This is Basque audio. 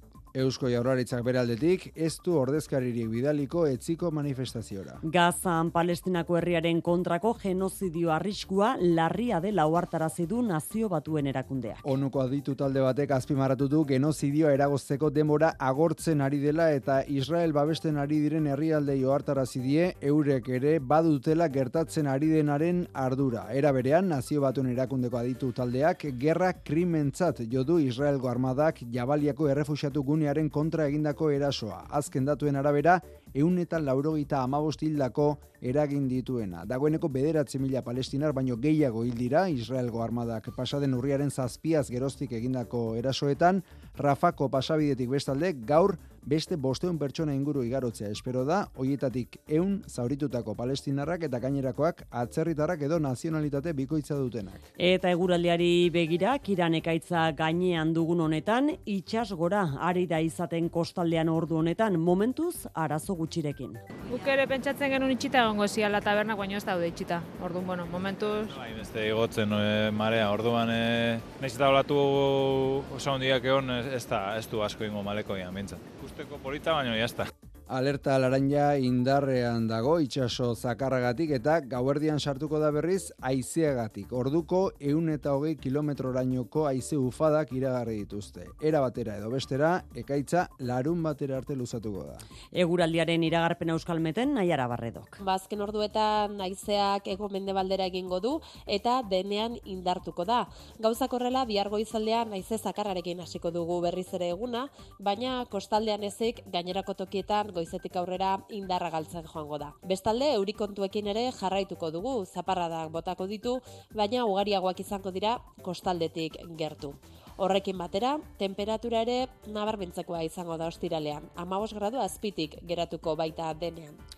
Eusko Jaurlaritzak beraldetik ez du ordezkaririk bidaliko etziko manifestaziora. Gazan Palestinako herriaren kontrako genozidio arriskua larria dela ohartarazi du nazio batuen erakundea. Onuko aditu talde batek azpimarratu du genozidioa eragozteko denbora agortzen ari dela eta Israel babesten ari diren herrialdei ohartarazi die eurek ere badutela gertatzen ari denaren ardura. Era berean nazio batuen erakundeko aditu taldeak gerra krimentzat jodu Israelgo armadak Jabaliako errefuxiatu gune gunearen kontra egindako erasoa. Azken datuen arabera, eun eta laurogeita amabostildako eragin dituena. Dagoeneko bederatzi mila palestinar, baino gehiago hil dira, Israelgo armadak pasaden urriaren zazpiaz geroztik egindako erasoetan, Rafako pasabidetik bestalde, gaur beste bosteun pertsona inguru igarotzea espero da, hoietatik eun zauritutako palestinarrak eta gainerakoak atzerritarrak edo nazionalitate bikoitza dutenak. Eta eguraldiari begira, kiran ekaitza gainean dugun honetan, itxas gora ari da izaten kostaldean ordu honetan, momentuz arazo gutxirekin. Guk ere pentsatzen genuen itxita egongo ziala tabernak, baino ez daude itxita. Orduan, bueno, momentuz... Bai, beste igotzen e, marea, orduan, e, nahiz eta olatu oso hondiak egon, ez, da, ez du asko ingo maleko ian, bintzat ikusteko polita, baina jazta. Alerta laranja indarrean dago itxaso zakarragatik eta gauerdian sartuko da berriz aizeagatik. Orduko eun eta hogei kilometrorainoko aize ufadak iragarri dituzte. Era batera edo bestera, ekaitza larun batera arte luzatuko da. Eguraldiaren iragarpen euskalmeten nahiara barredok. Bazken orduetan aizeak ego mendebaldera egingo du eta denean indartuko da. Gauzak horrela bihargo izaldean aize zakarrarekin hasiko dugu berriz ere eguna, baina kostaldean ezik gainerako tokietan goizetik aurrera indarra galtzen joango da. Bestalde, eurikontuekin ere jarraituko dugu, zaparradak botako ditu, baina ugariagoak izango dira kostaldetik gertu. Horrekin batera, temperatura ere nabarmentzekoa izango da ostiralean. Amabos gradu azpitik geratuko baita denean.